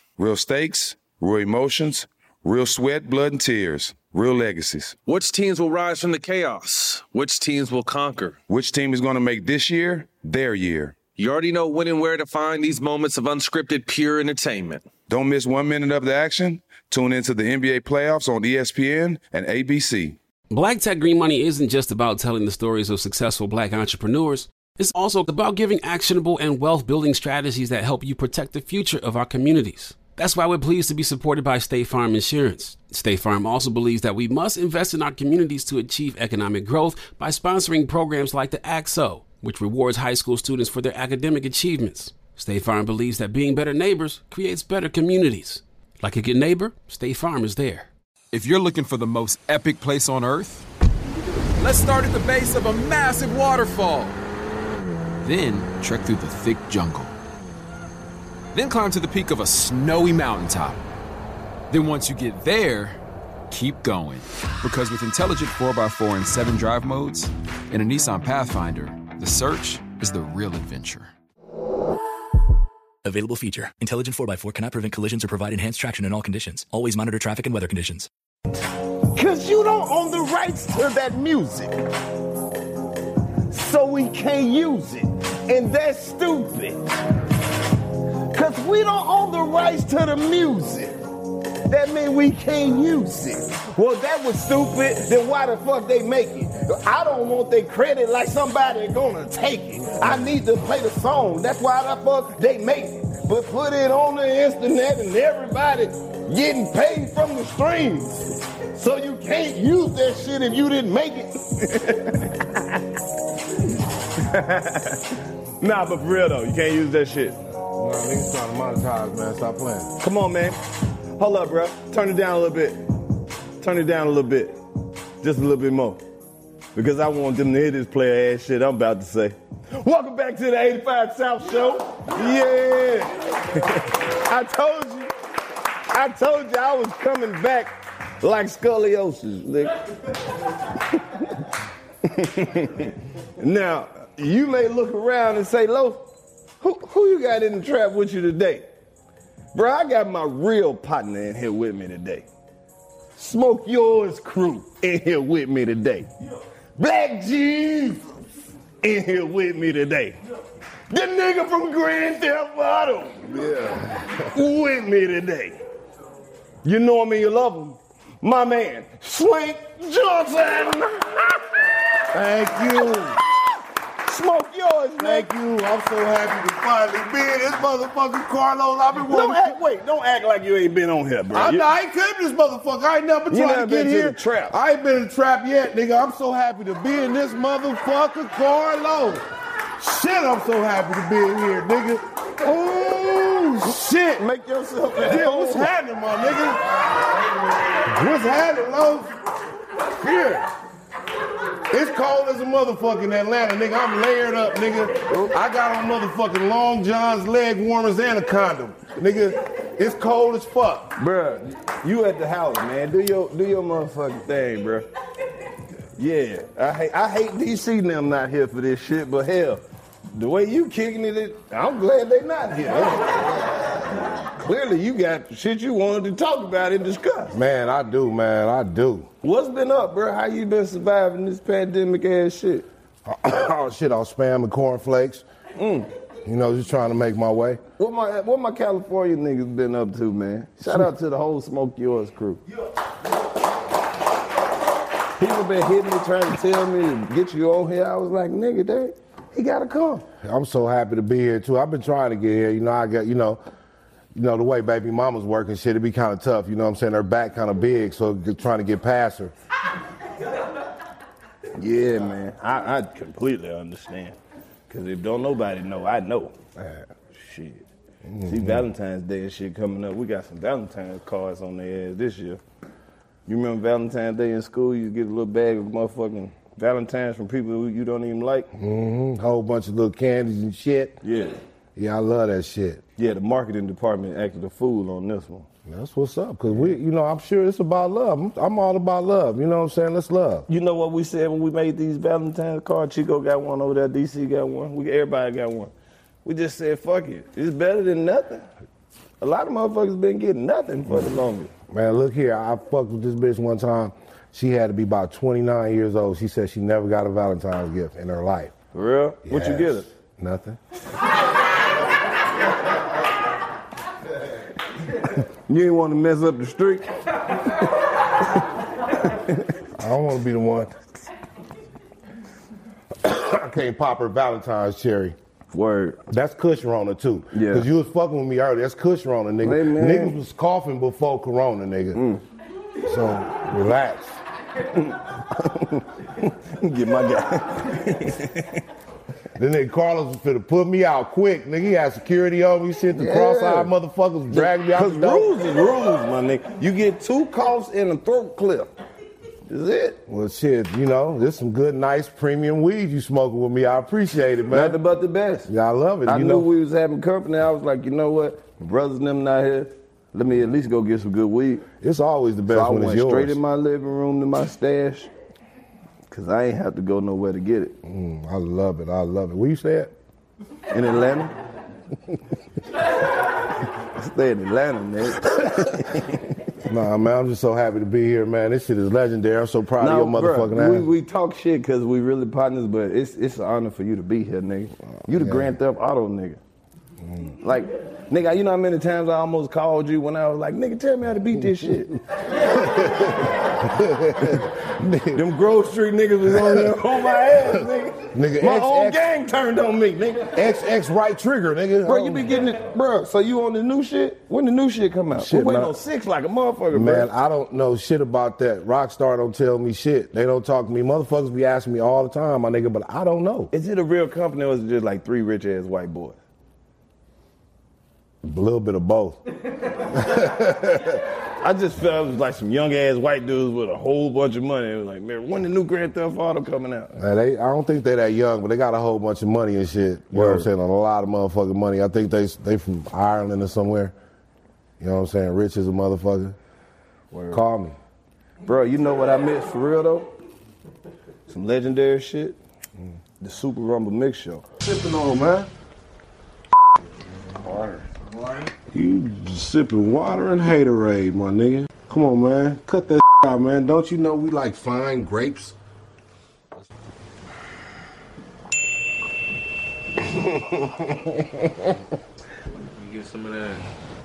Real stakes, real emotions, real sweat, blood, and tears, real legacies. Which teams will rise from the chaos? Which teams will conquer? Which team is going to make this year their year? You already know when and where to find these moments of unscripted, pure entertainment. Don't miss one minute of the action. Tune into the NBA playoffs on E ESPN and ABC. Black Tech Green Money isn't just about telling the stories of successful black entrepreneurs. It's also about giving actionable and wealth building strategies that help you protect the future of our communities. That's why we're pleased to be supported by State Farm Insurance. State Farm also believes that we must invest in our communities to achieve economic growth by sponsoring programs like the AXO, which rewards high school students for their academic achievements. State Farm believes that being better neighbors creates better communities. Like a good neighbor, State Farm is there. If you're looking for the most epic place on earth, let's start at the base of a massive waterfall. Then trek through the thick jungle. Then climb to the peak of a snowy mountaintop. Then once you get there, keep going. Because with intelligent 4x4 and 7 drive modes and a Nissan Pathfinder, the search is the real adventure. Available feature. Intelligent 4x4 cannot prevent collisions or provide enhanced traction in all conditions. Always monitor traffic and weather conditions. Cause you don't own the rights to that music. So we can't use it. And that's stupid. Cause we don't own the rights to the music. That means we can't use it. Well, that was stupid. Then why the fuck they make it? I don't want their credit like somebody gonna take it. I need to play the song. That's why the fuck they make it. But put it on the internet and everybody getting paid from the streams. So you can't use that shit if you didn't make it. nah, but for real though, you can't use that shit. Nah, niggas trying to monetize, man. Stop playing. Come on, man. Hold up, bro. Turn it down a little bit. Turn it down a little bit. Just a little bit more. Because I want them to hear this player ass shit I'm about to say. Welcome back to the 85 South Show. Yeah. I told you. I told you I was coming back like scoliosis, nigga. now, you may look around and say, Lo, who, who you got in the trap with you today? Bro, I got my real partner in here with me today. Smoke Yours crew in here with me today. Black Jesus in here with me today. The nigga from Grand Theft Auto with me today. You know him and you love him. My man, Swank Johnson. Thank you. Smoke yours, man. Thank you. I'm so happy to finally be in this motherfucking Carlos. I've been Don't wanting. act, wait, don't act like you ain't been on here, bro. I, You- I ain't came to this motherfucker. I ain't never You tried never to get been to here. the trap. I ain't been in the trap yet, nigga. I'm so happy to be in this motherfucker, Carlo. Shit, I'm so happy to be in here, nigga. Oh shit. Make yourself at Yeah, home. what's happening, my nigga? What's happening, Lo? Here. It's cold as a motherfucker in Atlanta, nigga. I'm layered up, nigga. I got on motherfucking long johns, leg warmers, and a condom. Nigga, it's cold as fuck. Bruh, you at the house, man. Do your do your motherfucking thing, bruh. Yeah, I hate I hate DC and them not here for this shit, but hell, the way you kicking it, it I'm glad they not here. Clearly, you got shit you wanted to talk about and discuss. Man, I do, man, I do. What's been up, bruh? How you been surviving this pandemic ass shit? oh shit, I'll spam and cornflakes. You know, just trying to make my way. Mm. What my what my California niggas been up to, man? Shout out to the whole Smoke Yours crew. People been hitting me trying to tell me to get you on here. I was like, nigga, they, he gotta come. I'm so happy to be here too. I've been trying to get here. You know, I got you know, you know the way baby mama's working shit, it'd be kind of tough. You know what I'm saying? Her back kind of big, so g- trying to get past her. Yeah, man. I, I completely understand. Cause if don't nobody know, I know. Uh, Shit. mm-hmm. See Valentine's Day and shit coming up. We got some Valentine's cards on their ass this year. You remember Valentine's Day in school? You get a little bag of motherfucking Valentines from people who you don't even like. Mm-hmm. Whole bunch of little candies and shit. Yeah. Yeah, I love that shit. Yeah, the marketing department acted a fool on this one. That's what's up, cause we, you know, I'm sure it's about love. I'm, I'm all about love. You know what I'm saying? Let's love. You know what we said when we made these Valentine's cards? Chico got one over there, DC got one, we everybody got one. We just said, fuck it. It's better than nothing. A lot of motherfuckers been getting nothing for the longest. Man, look here. I fucked with this bitch one time. She had to be about 29 years old. She said she never got a Valentine's gift in her life. For real? What you Yes. get her? Nothing. You ain't want to mess up the streak. I don't want to be the one. I can't pop her Valentine's cherry. Word. That's Kush Rona too. Yeah. Cause you was fucking with me earlier. That's Kush Rona, nigga. Hey, man. Niggas was coughing before Corona, nigga. Mm. So relax. Get my guy. Then nigga Carlos was finna put me out quick. Nigga, he had security on me, shit. The Yeah. cross-eyed motherfuckers dragged me out Cause the door. rules is rules, my nigga. You get two coughs and a throat clip. Is it? Well, shit, you know, there's some good, nice premium weed you smoking with me. I appreciate it, man. Nothing but the best. yeah, I love it. I you knew know, we was having company. I was like, you know what? Brothers and them not here. Let me at least go get some good weed. it's always the best So I when went it's yours. straight in my living room to my stash, cause I ain't have to go nowhere to get it Mm, I love it. I love it. Where you stay at? in Atlanta. I stay in Atlanta, man. Nah, man, I'm just so happy to be here, man. This shit is legendary. I'm so proud of your bruh, motherfucking we, ass. we talk shit cause we really partners, but it's it's an honor for you to be here, nigga. You the yeah. Grand Theft Auto nigga. Like, nigga, you know how many times I almost called you when I was like, nigga, tell me how to beat this shit. Them Grove Street niggas was on there on my ass, nigga. Nigga, my X, own X- gang turned on me, nigga. XX right trigger, nigga. Bro, you be getting it, bro. So you on the new shit? When the new shit come out? Shit, we waiting man. on six like a motherfucker, Man, man. I don't know shit about that. Rockstar don't tell me shit. They don't talk to me. Motherfuckers be asking me all the time, my nigga, but I don't know. Is it a real company or is it just like three rich ass white boys? A little bit of both. I just felt it was like some young ass white dudes with a whole bunch of money. It was like, man, when the new Grand Theft Auto coming out? Man, they, I don't think they that young, but they got a whole bunch of money and shit. You know what I'm Word. saying? A lot of motherfucking money. I think they they from Ireland or somewhere. You know what I'm saying? Rich as a motherfucker. Call me. Bro, you know what I miss for real though? Some legendary shit. The Super Rumble Mix Show. Sipping on, man. You sipping water and haterade, my nigga. Come on, man. Cut that out, man. Don't you know we like fine grapes? Get some of that.